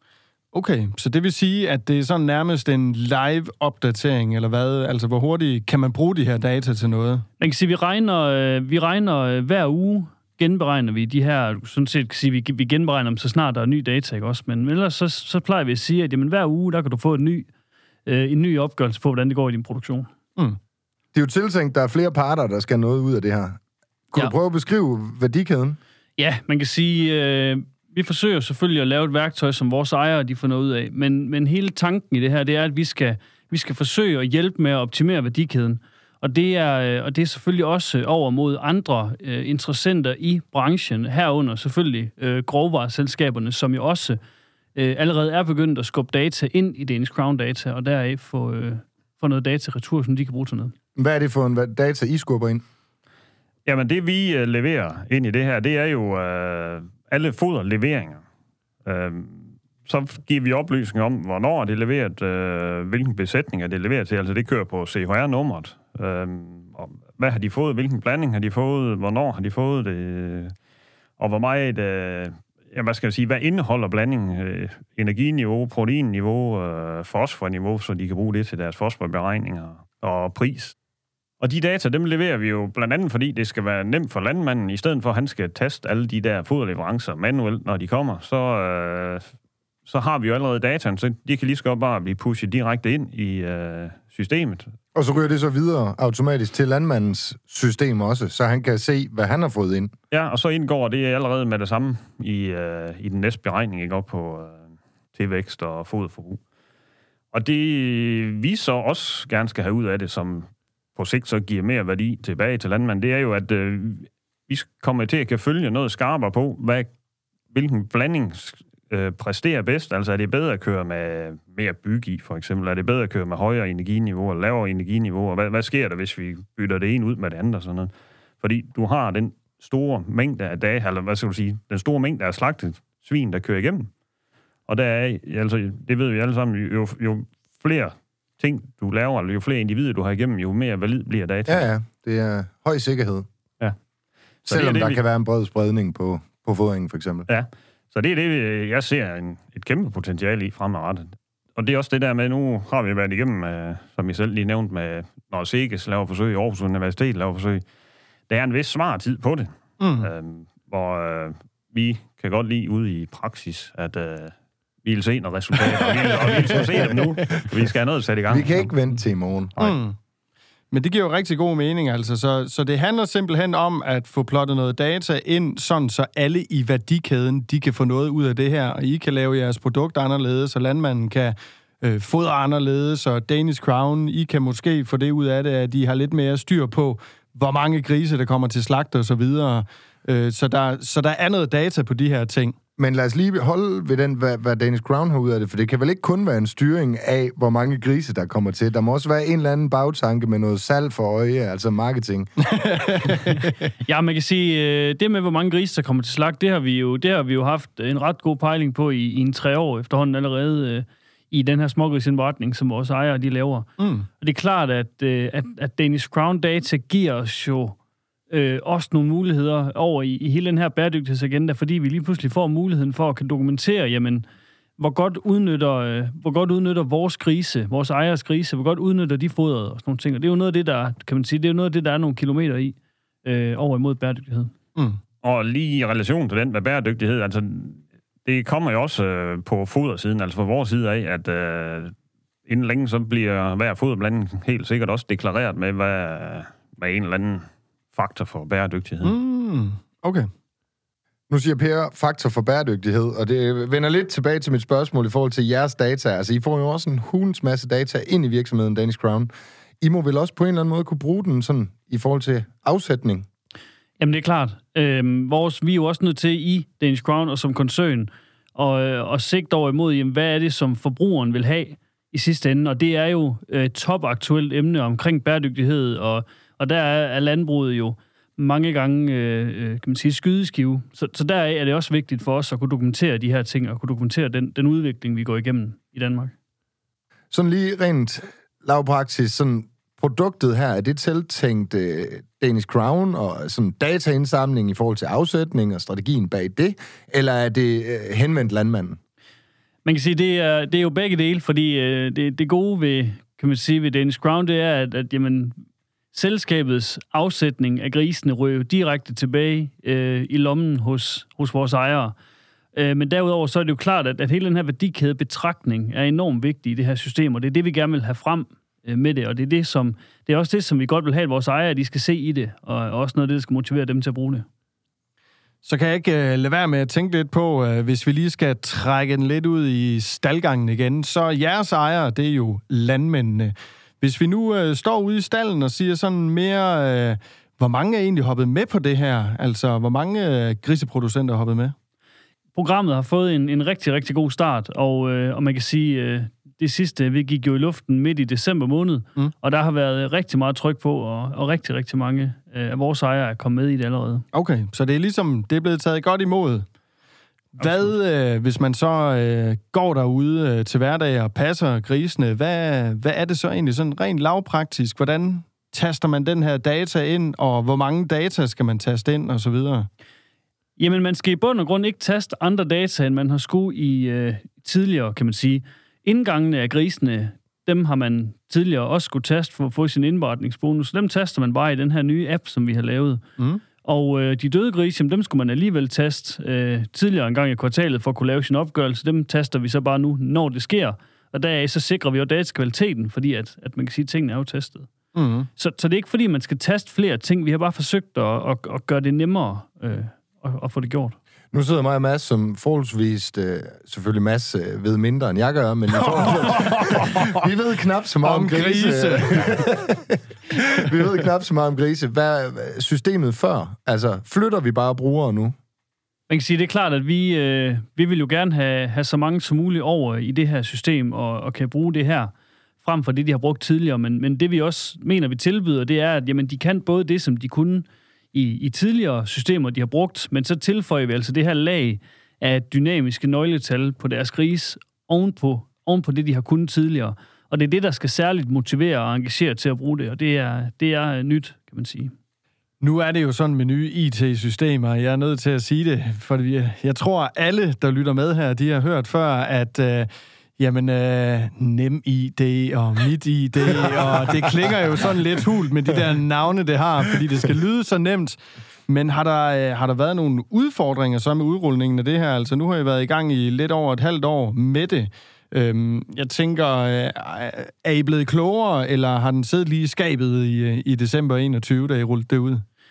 Okay, så det vil sige, at det er sådan nærmest en live-opdatering, eller hvad? Altså, hvor hurtigt kan man bruge de her data til noget? Man kan sige, vi regner, øh, vi regner øh, hver uge, genberegner vi de her, sådan set kan sige, vi, vi genberegner dem, så snart der er ny data, ikke også? Men ellers så, så plejer vi at sige, at jamen, hver uge, der kan du få en ny, øh, en ny opgørelse på, hvordan det går i din produktion. Mm. Det er jo tiltænkt, der er flere parter, der skal noget ud af det her. Kunne ja. du prøve at beskrive værdikæden? Ja, man kan sige, øh, vi forsøger selvfølgelig at lave et værktøj, som vores ejere de får noget ud af, men, men hele tanken i det her, det er, at vi skal, vi skal forsøge at hjælpe med at optimere værdikæden. Og det er, øh, og det er selvfølgelig også over mod andre øh, interessenter i branchen, herunder selvfølgelig øh, grovvareselskaberne, som jo også øh, allerede er begyndt at skubbe data ind i Danish Crown Data, og deraf få, øh, få noget data retur, som de kan bruge til noget. Hvad er det for en data, I skubber ind? Jamen, det vi øh, leverer ind i det her, det er jo øh, alle foderleveringer. Øh, så giver vi oplysning om, hvornår er det leveret, øh, hvilken besætning er det leveret til. Altså, det kører på CHR-nummeret. Øh, og hvad har de fået? Hvilken blanding har de fået? Hvornår har de fået det? Og hvor meget... Øh, ja, hvad skal jeg sige, hvad indeholder blandingen? Øh, energiniveau, proteinniveau, øh, fosforniveau, så de kan bruge det til deres fosforberegninger og pris. Og de data, dem leverer vi jo blandt andet, fordi det skal være nemt for landmanden, i stedet for at han skal teste alle de der foderleverancer manuelt, når de kommer, så, øh, så har vi jo allerede dataen, så de kan lige så godt bare blive pushet direkte ind i øh, systemet. Og så ryger det så videre automatisk til landmandens system også, så han kan se, hvad han har fået ind. Ja, og så indgår det allerede med det samme i, øh, i den næste beregning, ikke op på øh, tilvækst og foderforbrug. Og det vi så også gerne skal have ud af det, som på sigt så giver mere værdi tilbage til landmanden, det er jo, at øh, vi kommer til at kan følge noget skarpere på, hvad, hvilken blanding øh, præsterer bedst. Altså er det bedre at køre med mere byg i, for eksempel? Er det bedre at køre med højere energiniveau eller lavere energiniveau? Og hvad, hvad sker der, hvis vi bytter det ene ud med det andet og sådan noget? Fordi du har den store mængde af dage, eller hvad skal du sige, den store mængde af slagtet svin, der kører igennem. Og der er, altså, det ved vi alle sammen, jo, jo flere ting, du laver, eller jo flere individer, du har igennem, jo mere valid bliver data. Ja, ja. Det er høj sikkerhed. Ja. Så Selvom det det, der vi- kan være en bred spredning på, på fodringen, for eksempel. Ja, så det er det, jeg ser en, et kæmpe potentiale i fremadrettet. Og det er også det der med, nu har vi været igennem, øh, som jeg selv lige nævnte, med, når SEGES laver forsøg, Aarhus Universitet laver forsøg, der er en vis svartid på det, Mm. øhm, hvor øh, vi kan godt lide ude i praksis, at øh, vi vil se nogle resultater, og vi vil, og vi vil se dem nu. Vi skal have noget sat i gang. Vi kan ikke vente til i morgen. Mm. Men det giver jo rigtig god mening, altså. Så, så det handler simpelthen om at få plottet noget data ind, sådan så alle i værdikæden, de kan få noget ud af det her, og I kan lave jeres produkt anderledes, og landmanden kan øh, fodre anderledes, og Danish Crown, I kan måske få det ud af det, at de har lidt mere styr på, hvor mange grise, der kommer til slagt og så videre. Øh, så, der, så der er noget data på de her ting. Men lad os lige holde ved den, hvad, hvad Danish Crown har ud af det, for det kan vel ikke kun være en styring af, hvor mange grise, der kommer til. Der må også være en eller anden bagtanke med noget salg for øje, altså marketing. Ja, man kan sige, øh, det med, hvor mange grise, der kommer til slag, det har vi jo, det har vi jo haft en ret god pejling på i, i en tre år efterhånden allerede øh, i den her smågrisindberetning, som vores ejere de laver. Mm. Og det er klart, at, øh, at, at Danish Crown Data giver os jo øh, også nogle muligheder over i, i hele den her bæredygtighedsagenda, fordi vi lige pludselig får muligheden for at kan dokumentere, jamen, hvor godt udnytter, øh, hvor godt udnytter vores grise, vores ejers grise, hvor godt udnytter de fodret og sådan nogle ting. Og det er jo noget af det, der, kan man sige, det er jo noget af det, der er nogle kilometer i øh, over imod bæredygtighed. Mm. Og lige i relation til den med bæredygtighed, altså, det kommer jo også øh, på fodersiden, altså fra vores side af, at øh, inden længe så bliver hver foderblanding helt sikkert også deklareret med, hvad, hvad en eller anden faktor for bæredygtighed. Mm. Okay. Nu siger Per faktor for bæredygtighed, og det vender lidt tilbage til mit spørgsmål i forhold til jeres data. Altså, I får jo også en hulens masse data ind i virksomheden Danish Crown. I må vel også på en eller anden måde kunne bruge den sådan i forhold til afsætning? Jamen, det er klart. Øhm, vores, vi er jo også nødt til i Danish Crown og som koncern og, øh, og sigte over imod, jamen, hvad er det, som forbrugeren vil have i sidste ende? Og det er jo et topaktuelt emne omkring bæredygtighed, og, og der er, landbruget jo mange gange, øh, øh, kan man sige, skydeskive. Så, så deraf er det også vigtigt for os at kunne dokumentere de her ting, og kunne dokumentere den, den udvikling, vi går igennem i Danmark. Sådan lige rent lavpraksis, sådan produktet her, er det tiltænkt øh, Danish Crown og sådan dataindsamling i forhold til afsætning og strategien bag det, eller er det øh, henvendt landmanden? Man kan sige, det er, det er jo begge dele, fordi øh, det, det gode ved, kan man sige, ved Danish Crown, det er, at, at jamen, selskabets afsætning af grisene ryger direkte tilbage øh, i lommen hos, hos vores ejere. Øh, men derudover så er det jo klart, at, at hele den her værdikæde betragtning er enormt vigtig i det her system, og det er det, vi gerne vil have frem øh, med det, og det er, det, som, det er også det, som vi godt vil have, at vores ejere de skal se i det, og også noget af det, der skal motivere dem til at bruge det. Så kan jeg ikke uh, lade være med at tænke lidt på, uh, hvis vi lige skal trække den lidt ud i staldgangen igen, så jeres ejere, det er jo landmændene. Hvis vi nu uh, står ude i stallen og siger sådan mere, uh, hvor mange er egentlig hoppet med på det her? Altså, hvor mange uh, griseproducenter er hoppet med? programmet har fået en, en rigtig, rigtig god start, og, øh, og man kan sige, øh, det sidste, vi gik jo i luften midt i december måned, Mm. mm. og der har været rigtig meget tryk på, og, og rigtig, rigtig mange øh, af vores ejere er kommet med i det allerede. Okay, så det er ligesom, det er blevet taget godt imod. Hvad, øh, hvis man så øh, går derude øh, til hverdag og passer grisene, hvad, hvad er det så egentlig sådan rent lavpraktisk? Hvordan taster man den her data ind, og hvor mange data skal man taste ind, og så videre? Jamen, man skal i bund og grund ikke taste andre data, end man har skulle i øh, tidligere, kan man sige. Indgangene af grisene, dem har man tidligere også skulle taste for at få sin indberetningsbonus. Dem taster man bare i den her nye app, som vi har lavet. Mm. Og øh, de døde grise, jamen, dem skulle man alligevel teste øh, tidligere en gang i kvartalet for at kunne lave sin opgørelse. Dem taster vi så bare nu, når det sker. Og deraf så sikrer vi jo datakvaliteten, fordi at, at man kan sige, at tingene er jo testet. Mm. Så, så det er ikke fordi, man skal teste flere ting. Vi har bare forsøgt at, at, at gøre det nemmere øh, at, at få det gjort. Nu sidder mig og Mads som forholdsvis, øh, selvfølgelig Mads øh, ved mindre end jeg gør, men i forhold, vi ved knap så meget om, Om grise. grise. vi ved knap så meget om grise. Hvad hvad- systemet før? Altså, flytter vi bare brugere nu? Man kan sige, det er klart, at vi, øh, vi vil jo gerne have, have så mange som muligt over i det her system, og, og kan bruge det her, frem for det, de har brugt tidligere. Men, men det, vi også mener, vi tilbyder, det er, at jamen, de kan både det, som de kunne i, i tidligere systemer, de har brugt, men så tilføjer vi altså det her lag af dynamiske nøgletal på deres gris ovenpå, ovenpå det, de har kunnet tidligere. Og det er det, der skal særligt motivere og engagere til at bruge det, og det er, det er nyt, kan man sige. Nu er det jo sådan med nye IT-systemer, jeg er nødt til at sige det, for jeg tror, alle, der lytter med her, de har hørt før, at øh, jamen, øh, NemID og MitID, og det klinger jo sådan lidt hult med de der navne, det har, fordi det skal lyde så nemt. Men har der, øh, har der været nogle udfordringer så med udrulningen af det her? Altså, nu har jeg været i gang i lidt over et halvt år med det. Øhm, jeg tænker, øh, er I blevet klogere, eller har den siddet lige i skabet i, øh, i december 21, da I rullede det ud?